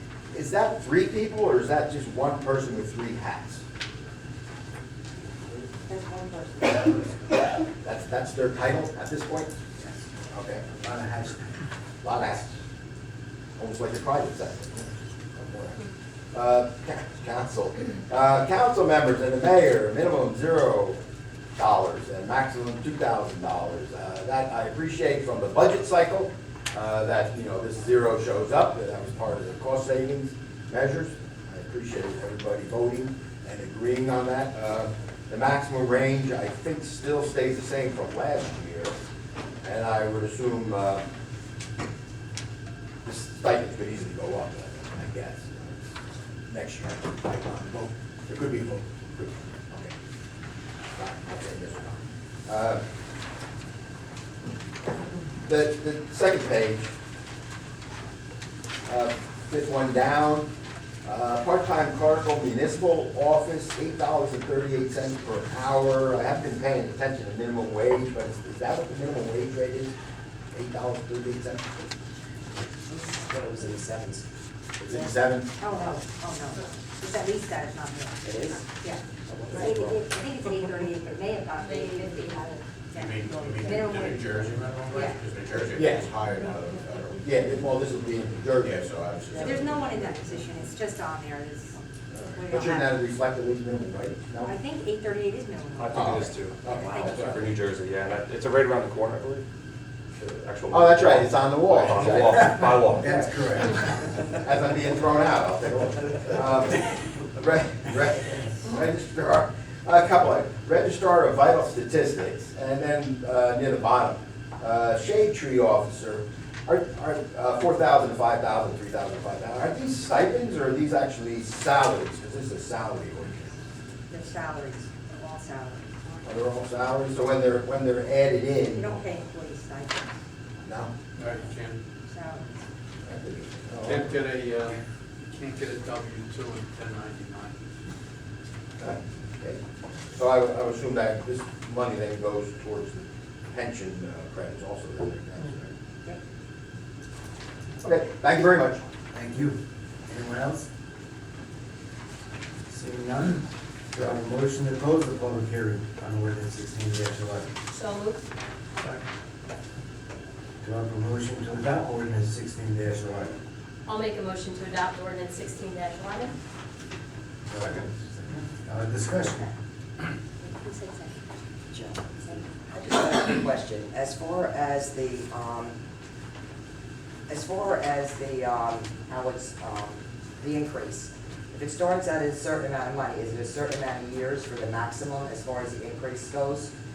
Is that three people, or is that just one person with three hats? There's one person. That's, that's their title at this point? Okay, lot of hats. lot of hats. Almost like the private sector. Uh, ca- Council, uh, council members and the mayor, minimum zero dollars and maximum two thousand dollars. Uh, That I appreciate from the budget cycle, uh, that, you know, this zero shows up, that that was part of the cost savings measures. I appreciate everybody voting and agreeing on that. Uh, The maximum range, I think, still stays the same from last year, and I would assume uh, the stipends could easily go up, I guess, next year, I might not vote, there could be a vote, Could be. okay. All right, I'll say yes or no. Uh, The, the second page, uh, fifth one down, uh, part-time clerical municipal office, eight dollars and thirty-eight cents per hour. I haven't been paying attention to minimum wage, but is is that what the minimum wage rate is? Eight dollars and thirty-eight cents? But it was in the sevens. Is it seven? Oh, no, oh, no. It's at least that, it's not me. It is? Yeah. I Right. think it's- I think it's eight thirty-eight, it may have gotten eight fifty. You mean, you mean the New Jersey minimum wage, because New Jersey Yeah. is higher now than federal. Yeah, well, this would be in Jersey. Yeah, so obviously. There's no one in that position, it's just on there, it's. we But don't you're have- not reflective wage minimum wage, no? I think eight thirty-eight is minimum. I think it is too. Oh, wow. Sorry, For New Jersey, yeah, and that- it's right around the corner, I believe. The actual- Oh, that's right, it's on the wall. On the wall, by law. That's correct. As I'm being thrown out, I'll take one. Um, re- re- Registrar, a couple of, registrar of vital statistics, and then uh, near the bottom, uh, shade tree officer, are, are four thousand, five thousand, three thousand, five thousand, are these stipends or are these actually salaries? Because this is a salary ordinance. Their salaries, they're all salaries. Are they all salaries? So when they're, when they're added You in? don't pay employees stipends, No? Right, you can't, salaries. can't get a, uh, you can't get a W two in ten ninety-nine. Okay. So I, I would assume that this money then goes towards the pension uh, credits also. then, right? Yep. Okay, thank you very much. Thank you. Anyone else? Seeing none, do I have a motion to close the public hearing on ordinance sixteen eleven? So moved. Do I have a motion to adopt ordinance sixteen eleven? I'll make a motion to adopt ordinance sixteen eleven. Second. Uh, discussion. Who said second? Joe, I just have a question. As far as the, um, as far as the, um, how it's, um, the increase, if it starts at a certain amount of money, is it a certain amount of years for the maximum as far as the increase goes?